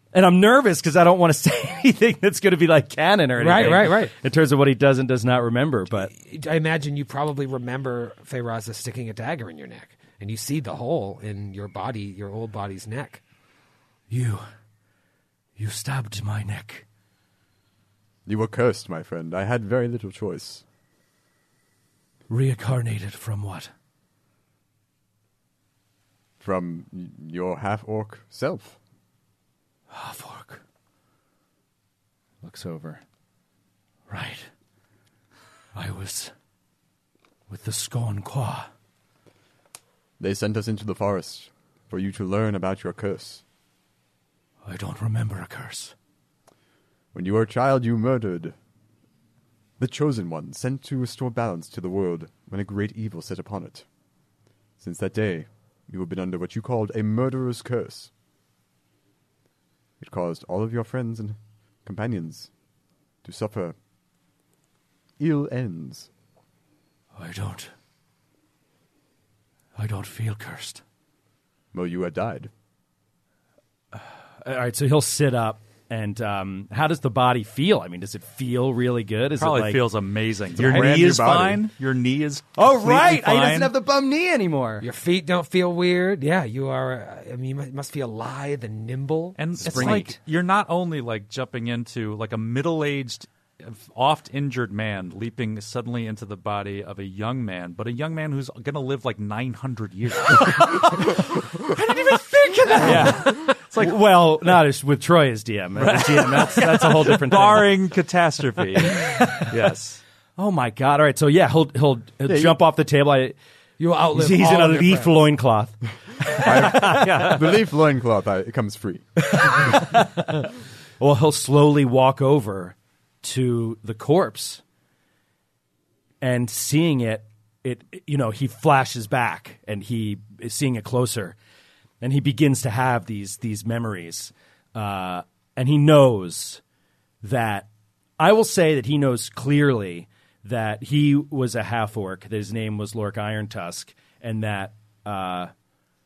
And I'm nervous because I don't want to say anything that's going to be like canon or Right, anything. right, right. In terms of what he does and does not remember, but I imagine you probably remember Feyraza sticking a dagger in your neck, and you see the hole in your body, your old body's neck. you, you stabbed my neck. You were cursed, my friend. I had very little choice. Reincarnated from what? From y- your half orc self. Half orc. Looks over. Right. I was with the Scorn Qua. They sent us into the forest for you to learn about your curse. I don't remember a curse. When you were a child, you murdered the chosen one, sent to restore balance to the world when a great evil set upon it. Since that day, you have been under what you called a murderer's curse. It caused all of your friends and companions to suffer ill ends. I don't. I don't feel cursed. Well, you had died. All right, so he'll sit up. And um, how does the body feel? I mean, does it feel really good? Is Probably it like, feels amazing. Your knee is fine. Your knee is Oh completely right, he fine. doesn't have the bum knee anymore. Your feet don't feel weird. Yeah, you are. uh, I mean, you mu- must feel lithe and nimble. And it's like you're not only like jumping into like a middle-aged, oft injured man leaping suddenly into the body of a young man, but a young man who's going to live like 900 years. Think of that. Yeah. It's like, well, not as with Troy as DM. As GM, that's, that's a whole different thing. Barring catastrophe. yes. Oh my god! All right, so yeah, he'll he'll, he'll Yeah, you- jump off the table. I, you outlive He's all in of a your leaf friends. loincloth. I, the leaf loincloth, I, it comes free. Well, he'll slowly walk over to the corpse, and seeing it, it you know he flashes back, and he is seeing it closer, and he begins to have these these memories, uh, and he knows that I will say that he knows clearly that he was a half orc, that his name was Lork Iron Tusk, and that. Uh,